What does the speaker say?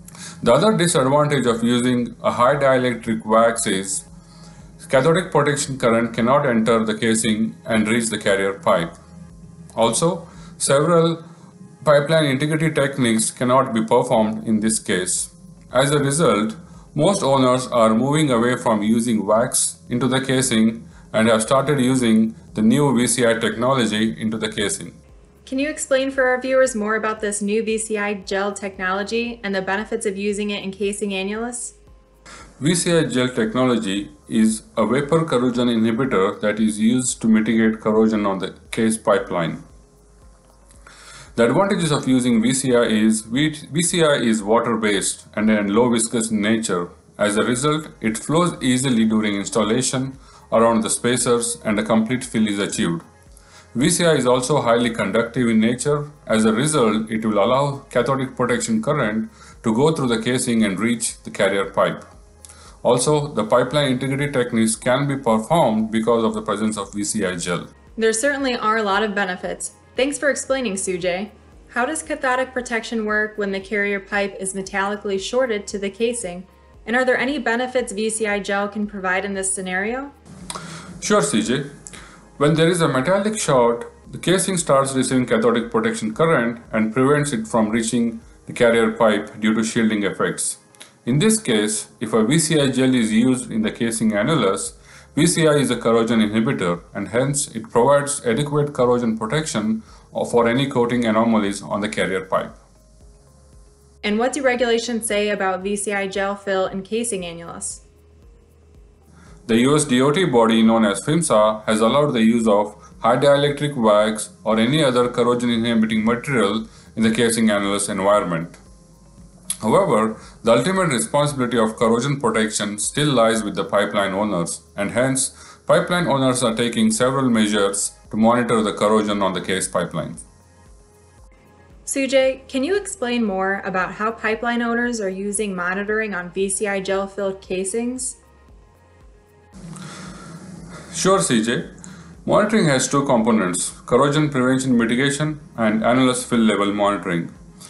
The other disadvantage of using a high dielectric wax is Cathodic protection current cannot enter the casing and reach the carrier pipe. Also, several pipeline integrity techniques cannot be performed in this case. As a result, most owners are moving away from using wax into the casing and have started using the new VCI technology into the casing. Can you explain for our viewers more about this new VCI gel technology and the benefits of using it in casing annulus? VCI gel technology is a vapor corrosion inhibitor that is used to mitigate corrosion on the case pipeline. The advantages of using VCI is VCI is water-based and in low viscous in nature. As a result, it flows easily during installation around the spacers and a complete fill is achieved. VCI is also highly conductive in nature. As a result, it will allow cathodic protection current to go through the casing and reach the carrier pipe. Also, the pipeline integrity techniques can be performed because of the presence of VCI gel. There certainly are a lot of benefits. Thanks for explaining, Sujay. How does cathodic protection work when the carrier pipe is metallically shorted to the casing? And are there any benefits VCI gel can provide in this scenario? Sure, CJ. When there is a metallic short, the casing starts receiving cathodic protection current and prevents it from reaching the carrier pipe due to shielding effects. In this case, if a VCI gel is used in the casing annulus, VCI is a corrosion inhibitor and hence it provides adequate corrosion protection for any coating anomalies on the carrier pipe. And what do regulations say about VCI gel fill in casing annulus? The US DOT body known as PHMSA has allowed the use of high dielectric wax or any other corrosion inhibiting material in the casing annulus environment. However, the ultimate responsibility of corrosion protection still lies with the pipeline owners and hence pipeline owners are taking several measures to monitor the corrosion on the case pipeline. Sujay, can you explain more about how pipeline owners are using monitoring on VCI gel filled casings? Sure, CJ. Monitoring has two components corrosion prevention mitigation and annulus fill level monitoring.